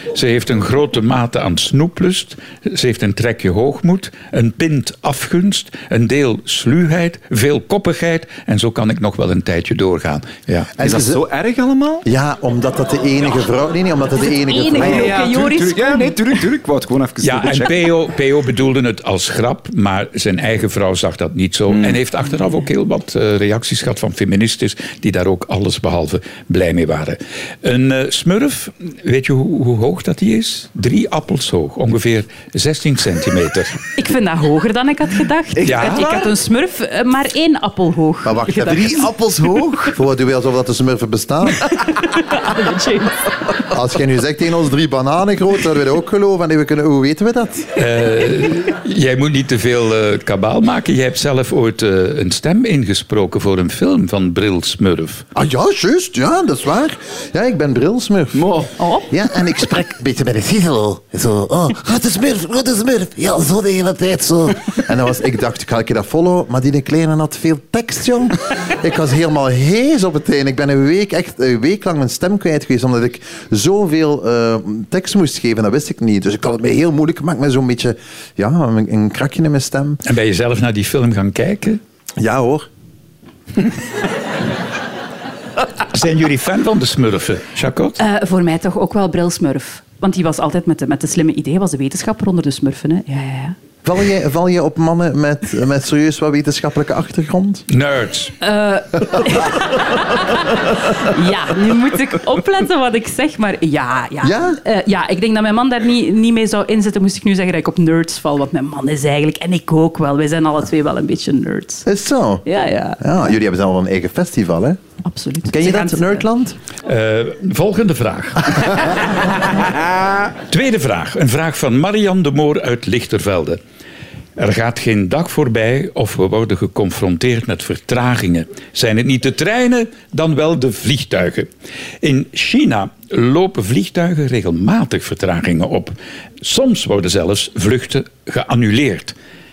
Ze heeft een grote mate aan snoeplust. Ze heeft een trekje hoogmoed. Een pint afgunst. Een deel sluwheid. Veel koppigheid. En zo kan ik nog wel een tijdje doorgaan. Ja. En Is dat ze- zo erg allemaal? Ja, omdat dat de enige vrouw... Nee, nee, omdat dat de enige enige vrouw Ja, ja, tuurlijk, Joris. tuurlijk. Ja, nee, tuurlijk, tuurlijk. Ik wou het gewoon even Ja, en checken. PO, PO bedoelde het als grap, maar zijn eigen vrouw zag dat niet zo. En heeft achteraf ook heel wat eh, reacties gehad van feministes die daar ook alles behalve blij mee waren. Een eh, smurf, weet je hoe, hoe hoog dat die is? Drie appels hoog, ongeveer 16 centimeter. Ik vind dat hoger dan ik had gedacht. Ja. Ik had een smurf, eh, maar één appel hoog. Maar wacht, gedacht. drie appels hoog? Voor wat u wil, alsof dat de smurfen bestaan. Als jij nu zegt tegen ons drie bananen groot, zouden we dat ook geloven. En we kunnen, hoe weten we dat? Jij moet niet te veel eh, kabaal maken. Jij hebt zelf ooit eh, een stem ingesproken voor een film van Bril Smurf. Ah ja, juist. Ja, dat is waar. Ja, ik ben brilsmurf. Mo. Ja, en ik spreek een beetje bij de sissel. Zo, oh, grote smurf, grote smurf. Ja, zo de hele tijd zo. En dan was, ik dacht, ga ik je dat follow? Maar die kleine had veel tekst, jong. Ik was helemaal hees op het einde. Ik ben een week, echt een week lang mijn stem kwijt geweest, omdat ik zoveel eh, tekst moest geven. Dat wist ik niet. Dus ik had het me heel moeilijk gemaakt met zo'n beetje, ja, een, een krakje in mijn stem. En ben je zelf naar die film gaan kijken? Ja hoor. Zijn jullie fan van de smurfen, Jacot? Eh, voor mij toch ook wel brilsmurf. Want die was altijd met de, met de slimme idee, was de wetenschapper onder de smurfen. Hè. Ja, ja, ja. Val je, val je op mannen met, met serieus wat wetenschappelijke achtergrond? Nerds. Ja, nu moet ik opletten wat ik zeg, maar ja, ja. Ja? Eh, ja ik denk dat mijn man daar niet, niet mee zou inzetten, moest ik nu zeggen dat ik op nerds val. Want mijn man is eigenlijk, en ik ook wel, wij zijn alle twee wel een beetje nerds. Is zo? Ja, ja. Ja, jullie hebben zelf wel een eigen festival, hè? absoluut. Ken je Ze gaan dat, het- Nerdland? Eh, volgende vraag. Tweede vraag. Een vraag van Marian de Moor uit Lichtervelde. Er gaat geen dag voorbij of we worden geconfronteerd met vertragingen. Zijn het niet de treinen, dan wel de vliegtuigen. In China lopen vliegtuigen regelmatig vertragingen op. Soms worden zelfs vluchten geannuleerd.